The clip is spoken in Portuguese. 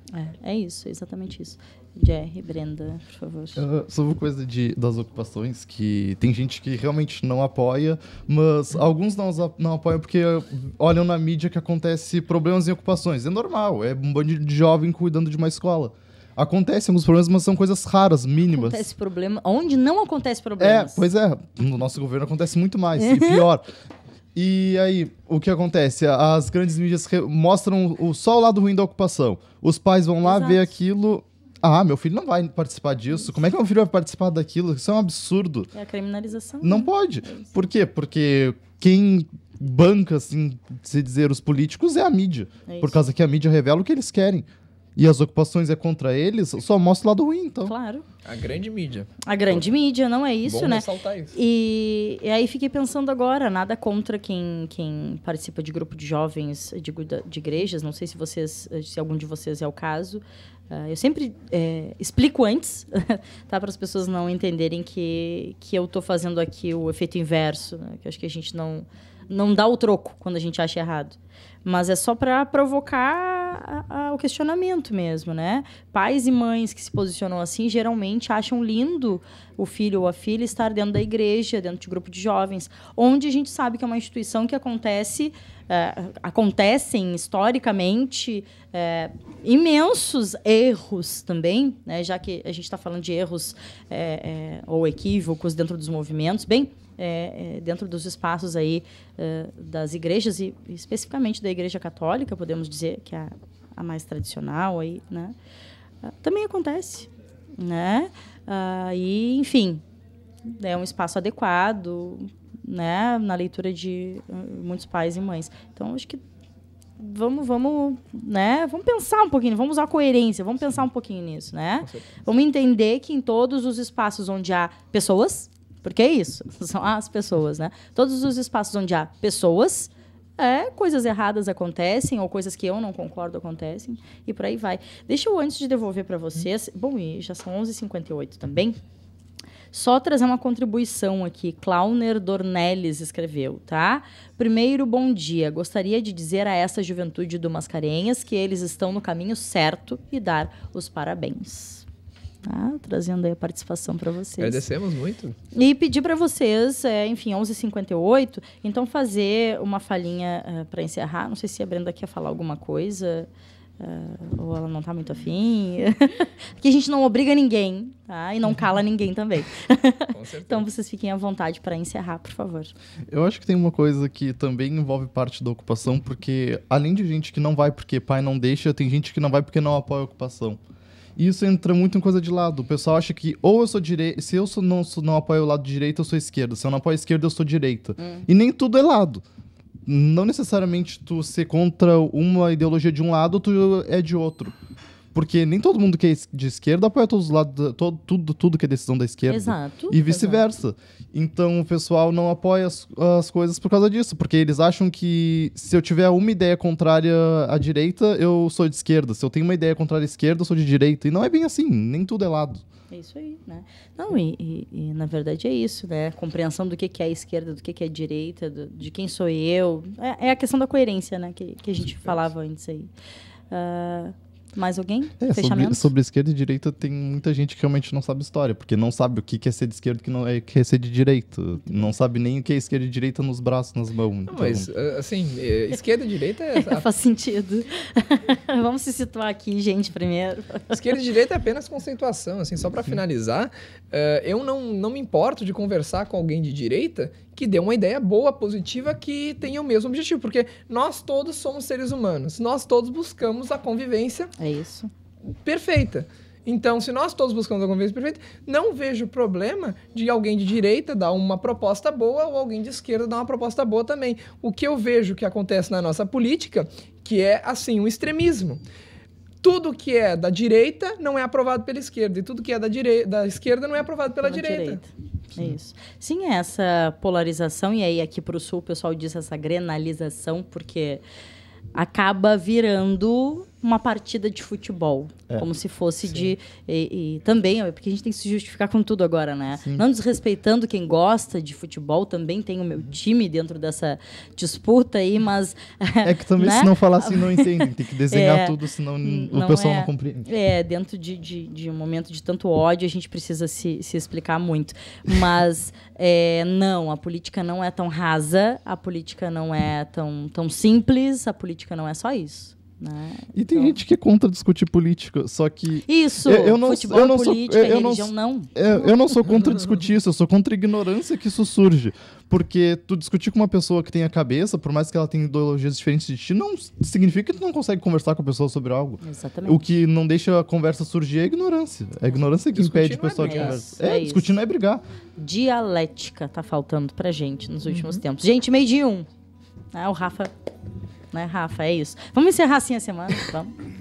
É, é isso, é exatamente isso. Jerry, Brenda, por favor. Ah, sobre coisa de, das ocupações, que tem gente que realmente não apoia, mas alguns não, não apoiam porque olham na mídia que acontece problemas em ocupações. É normal, é um bando de jovem cuidando de uma escola. Acontecem alguns problemas, mas são coisas raras, mínimas. Acontece problema. Onde não acontece É, problemas? pois é. No nosso governo acontece muito mais. E pior. E aí, o que acontece? As grandes mídias mostram o, só o lado ruim da ocupação. Os pais vão lá Exato. ver aquilo. Ah, meu filho não vai participar disso. Como é que meu filho vai participar daquilo? Isso é um absurdo. É a criminalização. Não né? pode. Por quê? Porque quem banca, assim, se dizer, os políticos é a mídia. É Por causa que a mídia revela o que eles querem. E as ocupações é contra eles, só mostra o lado ruim, então. Claro. A grande mídia. A grande mídia, não é isso, Bom né? ressaltar isso. E, e aí fiquei pensando agora, nada contra quem, quem participa de grupo de jovens, da- de igrejas, não sei se vocês, se algum de vocês é o caso. Ah, eu sempre é, explico antes, tá? Para as pessoas não entenderem que, que eu tô fazendo aqui o efeito inverso, né? Que eu acho que a gente não, não dá o troco quando a gente acha errado. Mas é só para provocar a- a- questionamento mesmo, né? Pais e mães que se posicionam assim geralmente acham lindo o filho ou a filha estar dentro da igreja, dentro de grupo de jovens, onde a gente sabe que é uma instituição que acontece, eh, acontecem historicamente eh, imensos erros também, né? Já que a gente está falando de erros eh, ou equívocos dentro dos movimentos, bem é, é, dentro dos espaços aí é, das igrejas e especificamente da Igreja Católica, podemos dizer que é a, a mais tradicional aí, né? Ah, Também acontece, né? Ah, e enfim, é um espaço adequado, né? Na leitura de ah, muitos pais e mães. Então acho que vamos, vamos, né? Vamos pensar um pouquinho, vamos usar coerência, vamos pensar um pouquinho nisso, né? Vamos entender que em todos os espaços onde há pessoas, porque é isso, são as pessoas, né? Todos os espaços onde há pessoas, é, coisas erradas acontecem, ou coisas que eu não concordo acontecem, e por aí vai. Deixa eu, antes de devolver para vocês, bom, e já são 11h58 também, só trazer uma contribuição aqui. Clauner Dornelles escreveu, tá? Primeiro, bom dia. Gostaria de dizer a essa juventude do Mascarenhas que eles estão no caminho certo e dar os parabéns. Tá? Trazendo aí a participação para vocês. Agradecemos muito. E pedir para vocês, é, enfim, 11h58, então fazer uma falinha para encerrar. Não sei se a Brenda quer falar alguma coisa, ah, ou ela não está muito afim. que a gente não obriga ninguém, tá? E não cala ninguém também. Então vocês fiquem à vontade para encerrar, por favor. Eu acho que tem uma coisa que também envolve parte da ocupação, porque além de gente que não vai porque pai não deixa, tem gente que não vai porque não apoia a ocupação. E isso entra muito em coisa de lado. O pessoal acha que ou eu sou direita, se eu sou, não, sou- não apoio o lado direito, eu sou esquerda. Se eu não apoio a esquerda, eu sou direita. E nem tudo é lado. Não necessariamente tu ser contra uma ideologia de um lado, tu é de outro. Porque nem todo mundo que é de esquerda apoia todos os lados, todo, tudo, tudo que é decisão da esquerda. Exato. E vice-versa. Então o pessoal não apoia as, as coisas por causa disso, porque eles acham que se eu tiver uma ideia contrária à direita, eu sou de esquerda. Se eu tenho uma ideia contrária à esquerda, eu sou de direita. E não é bem assim, nem tudo é lado. É isso aí, né? Não, e, e- e, na verdade é isso, né? Compreensão do que, que é esquerda, do que, que é direita, do- de quem sou eu. É, é a questão da coerência, né? Que, que a gente falava antes aí. Ah, mais alguém? É, sobre, Fechamento? sobre esquerda e direita tem muita gente que realmente não sabe história, porque não sabe o que que é ser de esquerda e o que não é, que é ser de direita. Não sabe nem o que é esquerda e direita nos braços, nas mãos. Não, Então, mas, eh, assim, eh, esquerda e direita é. Faz sentido. Vamos se situar aqui, gente, primeiro. Esquerda e direita é apenas conceituação, assim, só para finalizar, eh, eu não, não me importo de conversar com alguém de direita que dê uma ideia boa, positiva, que tenha o mesmo objetivo, porque nós todos somos seres humanos, nós todos buscamos a convivência É isso. perfeita. Então, se nós todos buscamos a convivência perfeita, não vejo problema de alguém de direita dar uma proposta boa ou alguém de esquerda dar uma proposta boa também. O que eu vejo que acontece na nossa política, que é assim, um extremismo. Tudo que é da direita não é aprovado pela esquerda, e tudo que é da, direi da esquerda não é aprovado pela, direita. É isso. Sim, é essa polarização, e aí aqui para o sul o pessoal diz essa grenalização, porque acaba virando uma partida de futebol. É. Como se fosse de. E, e também, é porque a gente tem que se justificar com tudo agora, né? Sim. Não desrespeitando quem gosta de futebol, também tem o meu time dentro dessa disputa aí, mas. É que também, né? se não falar assim, não entendem. Tem que desenhar É, tudo, senão não o pessoal é- não compreende. É, dentro de, de, de um momento de tanto ódio, a gente precisa se, se explicar muito. Mas, é, não, a política não é tão rasa, a política não é tão, tão simples, a política não é só isso. Né? E tem gente que é contra discutir política, só que. Isso, Eu- eu não- futebol, eu não sou- política, eu- eu não religião, sou- não. É, eu não sou contra discutir isso, eu sou contra a ignorância que isso surge. Porque tu discutir com uma pessoa que tem a cabeça, por mais que ela tenha ideologias diferentes de ti, não significa que tu não consegue conversar com a pessoa sobre algo. Exatamente. O que não deixa a conversa surgir é a ignorância. É a ignorância que Discutir impede o não é pessoal de brigar. conversa. É É, isso. discutir não é brigar. Dialética tá faltando pra gente nos últimos Uhum. tempos. Gente, meio de um. Né, o Rafa. Né, Rafa, é isso. Vamos encerrar assim a semana? Vamos.